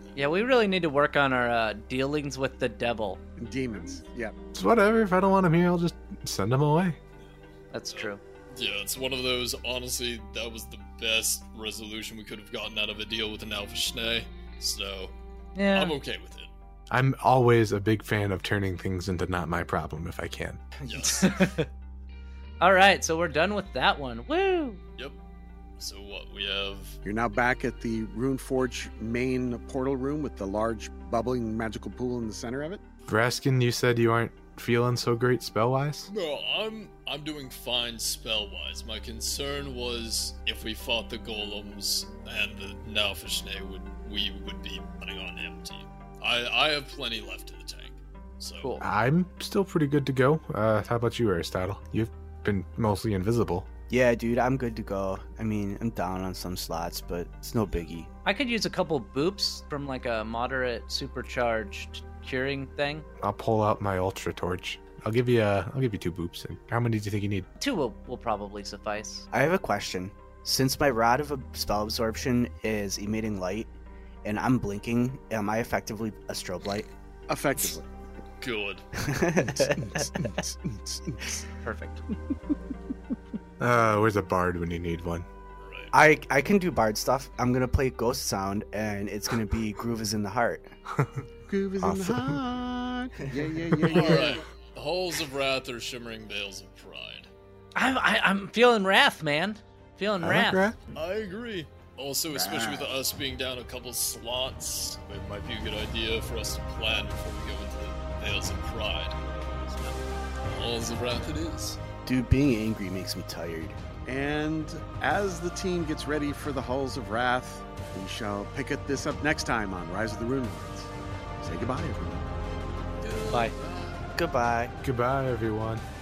Yeah, we really need to work on our uh, dealings with the devil. Demons. Yeah. It's whatever. If I don't want him here, I'll just send him away. That's true. Yeah, it's one of those, honestly, that was the best resolution we could have gotten out of a deal with an Alpha Schnee. So, Yeah. I'm okay with it. I'm always a big fan of turning things into not my problem if I can. Yes. All right, so we're done with that one. Woo! yep. So, what we have. You're now back at the Runeforge main portal room with the large bubbling magical pool in the center of it. Braskin, you said you aren't feeling so great spell wise? No, I'm I'm doing fine spell wise. My concern was if we fought the golems and the Nalfishne would we would be running on empty. I I have plenty left in the tank. So Cool. I'm still pretty good to go. Uh, how about you, Aristotle? You've been mostly invisible. Yeah, dude, I'm good to go. I mean, I'm down on some slots, but it's no biggie. I could use a couple boops from like a moderate supercharged curing thing. I'll pull out my ultra torch. I'll give you uh, I'll give you two boops. And how many do you think you need? Two will, will probably suffice. I have a question. Since my rod of ab- spell absorption is emitting light, and I'm blinking, am I effectively a strobe light? Effectively. good. Perfect. Uh, where's a bard when you need one? Right. I I can do bard stuff. I'm gonna play ghost sound, and it's gonna be groove is in the heart. Groove is Awesome. in the heart. Yeah, yeah, yeah, yeah. Alright. Halls of Wrath are shimmering veils of pride. I'm I, I'm feeling wrath, man. Feeling I wrath. like wrath. I agree. Also, especially with us being down a couple slots, it might be a good idea for us to plan before we go into the Veils of Pride. So, Halls of Wrath it is. Dude, being angry makes me tired. And as the team gets ready for the Halls of Wrath, we shall pick it this up next time on Rise of the Rune Lords. Say goodbye, everyone. Bye. Goodbye. Goodbye, everyone.